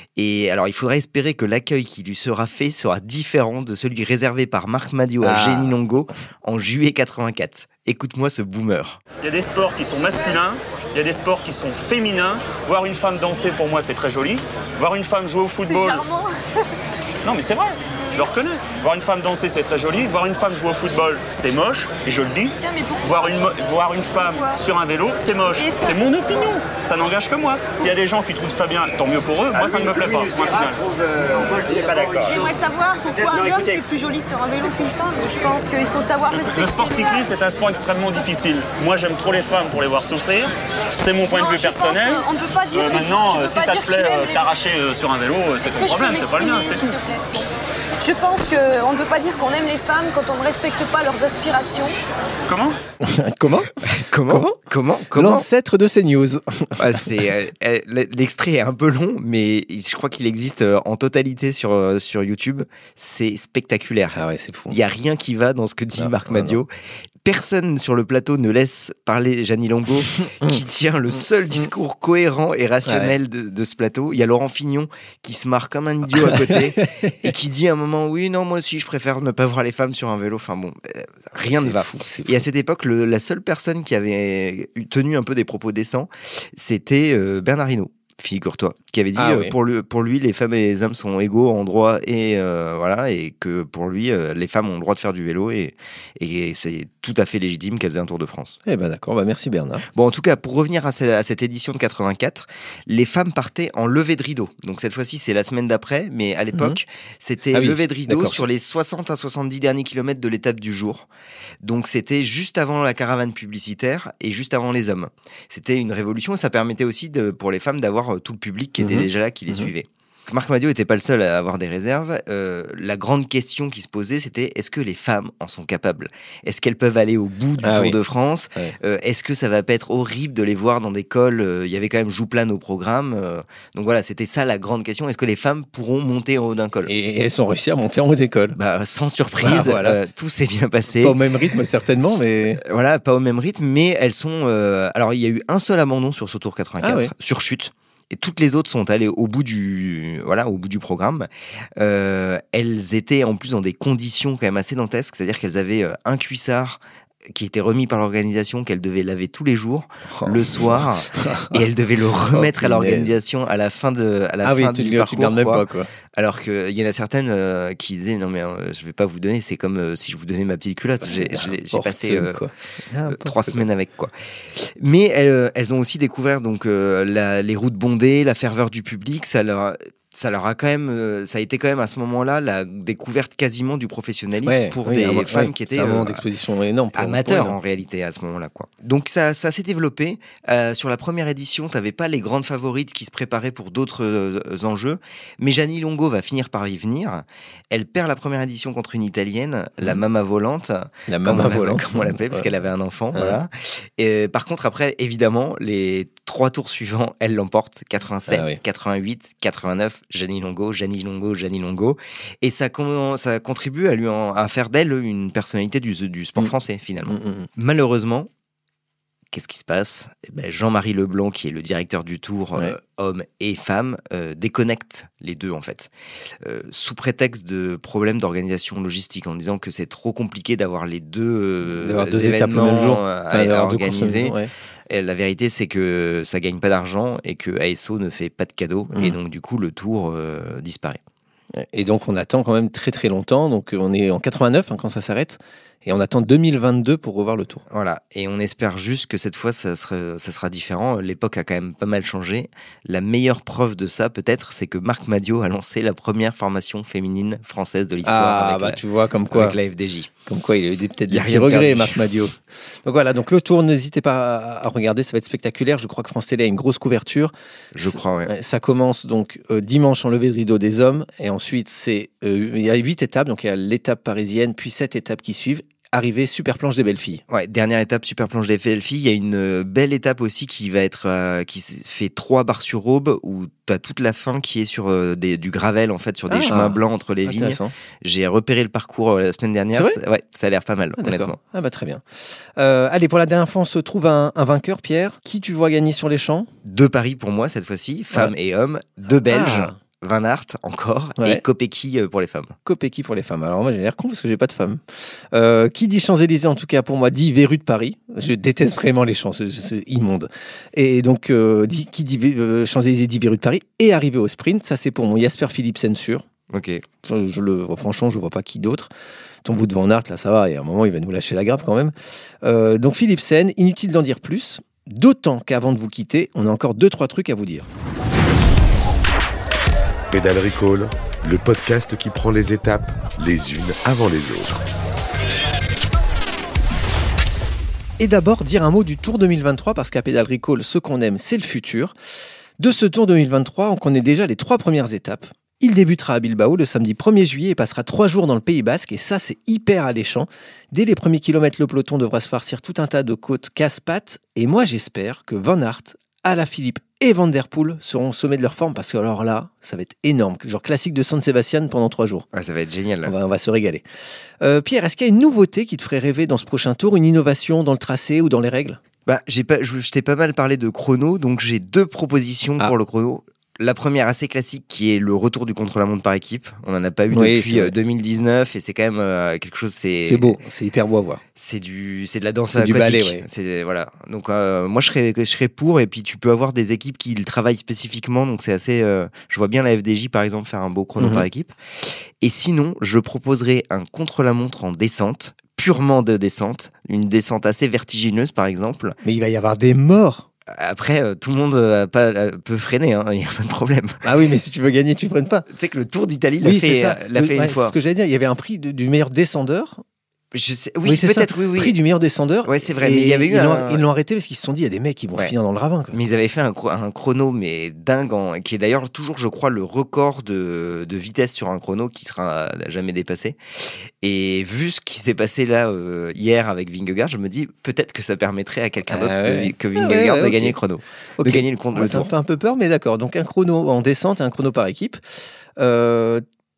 Et alors, il faudrait espérer que l'accueil qui lui sera fait sera différent de celui réservé par Marc Madiot à Ah. Jenny Longo en juillet 84. Écoute-moi ce boomer. Il y a des sports qui sont masculins, il y a des sports qui sont féminins. Voir une femme danser, pour moi, c'est très joli. Voir une femme jouer au football. Non, mais c'est vrai, le reconnais. Voir une femme danser, c'est très joli. Voir une femme jouer au football, c'est moche, et je le dis. Tiens, mais pourquoi Voir une, voir une femme Pourquoi sur un vélo, c'est moche. C'est mon opinion. Ça n'engage que moi. S'il y a des gens qui trouvent ça bien, tant mieux pour eux. Moi, ça ne me plaît pas. Point final. J'aimerais savoir pourquoi un homme c'est plus joli sur un vélo qu'une femme. Je pense qu'il faut savoir respecter Le sport cycliste est un sport extrêmement difficile. Moi, j'aime trop les femmes pour les voir souffrir. C'est mon point Non, de vue je personnel. on peut pas dire- Euh, maintenant, euh, si pas ça te plaît euh, t'arracher euh, sur un vélo, euh, c'est ton je problème, c'est pas le mien, Je pense qu'on ne peut pas dire qu'on aime les femmes quand on ne respecte pas leurs aspirations. Comment? Comment? Comment? Comment? Comment? Comment? L'ancêtre de ces news. Ouais, c'est, euh, euh, L'extrait est un peu long, mais je crois qu'il existe euh, en totalité sur, euh, sur YouTube. C'est spectaculaire. Ah ouais, c'est fou. Il n'y a rien qui va dans ce que dit Marc Madio. Personne sur le plateau ne laisse parler Jeannie Longo, qui tient le seul discours cohérent et rationnel de, de ce plateau. Il y a Laurent Fignon qui se marre comme un idiot à côté et qui dit à un moment Oui, non, moi aussi, je préfère ne pas voir les femmes sur un vélo. Enfin bon, euh, rien ne va. fou, Et à cette époque, le- la seule personne qui avait tenu un peu des propos décents, c'était euh, Bernard Hinault, figure-toi, qui avait dit Ah euh, oui. pour, lui, pour lui, les femmes et les hommes sont égaux en droit et euh, voilà, et que pour lui, euh, les femmes ont le droit de faire du vélo et, et c'est tout à fait légitime qu'elles aient un Tour de France. Eh ben d'accord, bah merci Bernard. Bon, en tout cas, pour revenir à, ce- à cette édition de 84, les femmes partaient en levée de rideau. Donc cette fois-ci, c'est la semaine d'après, mais à l'époque, c'était Ah oui, levée de rideau sur les 60 à 70 derniers kilomètres de l'étape du jour. Donc c'était juste avant la caravane publicitaire et juste avant les hommes. C'était une révolution et ça permettait aussi de, pour les femmes d'avoir euh, tout le public qui était Mhm. déjà là, qui les Mhm. suivait. Marc Madio n'était pas le seul à avoir des réserves. Euh, la grande question qui se posait, c'était est-ce que les femmes en sont capables? Est-ce qu'elles peuvent aller au bout du Ah Tour oui. de France? Ouais. Euh, Est-ce que ça va pas être horrible de les voir dans des cols? Il y avait quand même Jouplane au programme. euh, donc voilà, c'était ça la grande question. Est-ce que les femmes pourront monter en haut d'un col? Et elles ont réussi à monter en haut d'école. bah, Sans surprise, Ah, voilà. euh, tout s'est bien passé. Pas au même rythme certainement, mais Voilà, pas au même rythme, mais elles sont. alors, il y a eu un seul abandon sur ce tour 84, Ah sur chute. Et toutes les autres sont allées au bout du, voilà, au bout du programme. Euh, elles étaient en plus dans des conditions quand même assez dantesques, c'est-à-dire qu'elles avaient euh, un cuissard qui était remis par l'organisation qu'elles devaient laver tous les jours, le soir, et elles devaient le remettre à l'organisation à la fin de, à la ah oui, fin tu, du tu parcours. gardes même quoi. pas quoi. Alors qu'il y en a certaines euh, qui disaient non mais euh, je vais pas vous donner, c'est comme euh, si je vous donnais ma petite culotte. J'ai- J'ai passé euh, trois semaines avec quoi. Mais elles, elles ont aussi découvert donc la- les routes bondées, la ferveur du public. Ça leur, ça leur a quand même, euh, ça a été quand même à ce moment-là la découverte quasiment du professionnalisme Ouais, pour oui, des un mo- femmes ouais, qui étaient euh, d'exposition énorme. pour- amateurs pour en réalité à ce moment-là quoi. Donc ça, ça s'est développé. Euh, sur la première édition, t'avais pas les grandes favorites qui se préparaient pour d'autres euh, enjeux, mais Gianni Longo va finir par y venir. Elle perd la première édition contre une italienne, la Mama Volante. La l'a- volante. comme on l'appelait, parce qu'elle avait un enfant. Ouais. Voilà. Et, par contre, après, évidemment, les trois tours suivants, elle l'emporte 87, Ah oui. 88, 89, Gianni Longo, Gianni Longo, Gianni Longo. Et ça, con- ça contribue à, lui en- à faire d'elle une personnalité du, du sport Mm. français, finalement. Mm, mm. Malheureusement, qu'est-ce qui se passe? Eh ben, Jean-Marie Leblanc, qui est le directeur du tour, Ouais. euh, homme et femme, euh, déconnecte les deux en fait, Euh, sous prétexte de problèmes d'organisation logistique, en disant que c'est trop compliqué d'avoir les deux, euh, deux étapes le événements même jour. à, Enfin, organiser. ouais. Et la vérité, c'est que ça gagne pas d'argent et que ASO ne fait pas de cadeaux, Mhm. et donc du coup le tour euh, disparaît. Et donc on attend quand même très très longtemps. Donc on est en 89 hein, quand ça s'arrête. Et on attend 2022 pour revoir le tour. Voilà, et on espère juste que cette fois ça sera, ça sera différent. L'époque a quand même pas mal changé. La meilleure preuve de ça, peut-être, c'est que Marc Madio a lancé la première formation féminine française de l'histoire Ah avec, bah la, tu vois comme quoi. avec la FDJ. Comme quoi, il a eu des- peut-être des petits regrets. Marc Madio. Donc voilà, donc le tour, n'hésitez pas à, regarder, ça va être spectaculaire. Je crois que France Télé a une grosse couverture. Je crois. Ouais, Ça commence donc euh, dimanche en levée de rideau des hommes, et ensuite c'est euh, il y a huit étapes, donc il y a l'étape parisienne, puis sept étapes qui suivent. Arrivée super planche des belles filles. Ouais, dernière étape, super planche des filles. Il y a une euh, belle étape aussi qui va être, euh, qui fait trois barres sur aube où t'as toute la fin qui est sur euh, des, du gravel en fait, sur des Ah. chemins blancs entre les vignes. J'ai repéré le parcours euh, la semaine dernière. Vrai ouais, ça a l'air pas mal, Ah, honnêtement. Ah bah très bien. Allez, pour la dernière fois, on se trouve un, un vainqueur, Pierre. Qui tu vois gagner sur les champs? Deux paris pour moi cette fois-ci, femmes et hommes, deux Belges, Ah. Van Aert encore Ouais. et Kopecky euh, pour les femmes. Kopecky pour les femmes. Alors moi j'ai l'air con parce que j'ai pas de femme. Euh, qui dit Champs-Élysées en tout cas pour moi dit Verru de Paris. Je déteste vraiment les champs, c'est immonde. Et donc euh, dit, qui dit euh, Champs-Élysées dit Verru de Paris et arrivé au sprint, ça c'est pour mon Jasper Philipsen sûr. Ok. Je, je le, franchement, je vois pas qui d'autre. Ton bout de Van Aert, là, ça va. Et à un moment, il va nous lâcher la grappe quand même. Donc, Philipsen, inutile d'en dire plus. D'autant qu'avant de vous quitter, on a encore deux, trois trucs à vous dire. Pédale Recall, le podcast qui prend les étapes les unes avant les autres. Et d'abord, dire un mot du Tour 2023, parce qu'à Pédale Recall, ce qu'on aime, c'est le futur. De ce Tour 2023, on connaît déjà les trois premières étapes. Il débutera à Bilbao le samedi 1er juillet et passera trois jours dans le Pays Basque, et ça, c'est hyper alléchant. Dès les premiers kilomètres, le peloton devra se farcir tout un tas de côtes casse-pattes, et moi, j'espère que Van Aert, Alaphilippe et Van Der Poel seront au sommet de leur forme, parce que alors là, ça va être énorme. Genre classique de San Sébastien pendant trois jours. Ouais, ça va être génial. On va, on va se régaler. Euh, Pierre, est-ce qu'il y a une nouveauté qui te ferait rêver dans ce prochain tour, une innovation dans le tracé ou dans les règles? Bah, j'ai pas, je, je t'ai pas mal parlé de chrono, donc j'ai deux propositions Ah. pour le chrono. La première assez classique qui est le retour du contre-la-montre par équipe. On en a pas eu Oui, depuis vrai. euh, 2019 et c'est quand même euh, quelque chose. C'est beau, c'est hyper beau à voir. C'est du, c'est de la danse C'est du aquatique. ballet, ouais. C'est voilà. Donc euh, moi je serais, je serais pour et puis tu peux avoir des équipes qui le travaillent spécifiquement. Donc c'est assez. euh, je vois bien la FDJ par exemple faire un beau chrono Mhm. par équipe. Et sinon je proposerais un contre-la-montre en descente, purement de descente, une descente assez vertigineuse par exemple. Mais il va y avoir des morts. Après, euh, tout le monde euh, pas, euh, peut freiner, hein, il n'y a pas de problème. Ah oui, mais si tu veux gagner, tu freines pas. Tu sais que le Tour d'Italie l'a Oui, fait, c'est ça. l'a fait ouais, une c'est fois. ce que j'allais dire. Il y avait un prix de- du meilleur descendeur. Je sais, oui, peut-être, oui, oui. Prix du meilleur descendeur. Ouais, c'est vrai. mais il y avait eu ils l'ont- un- ils l'ont arrêté parce qu'ils se sont dit, il y a des mecs qui vont Ouais. finir dans le ravin. quoi. Mais ils avaient fait un, chro- un chrono, mais dingue, en- qui est d'ailleurs toujours, je crois, le record de, de vitesse sur un chrono qui sera jamais dépassé. Et vu ce qui s'est passé là euh, hier avec Vingegaard, je me dis peut-être que ça permettrait à quelqu'un Ah d'autre ouais. que Ah Vingegaard de gagner le chrono, Ok. de gagner le, compte, Ouais, le ça me tour. fait un peu peur, mais d'accord. Donc un chrono en descente et un chrono par équipe. Euh,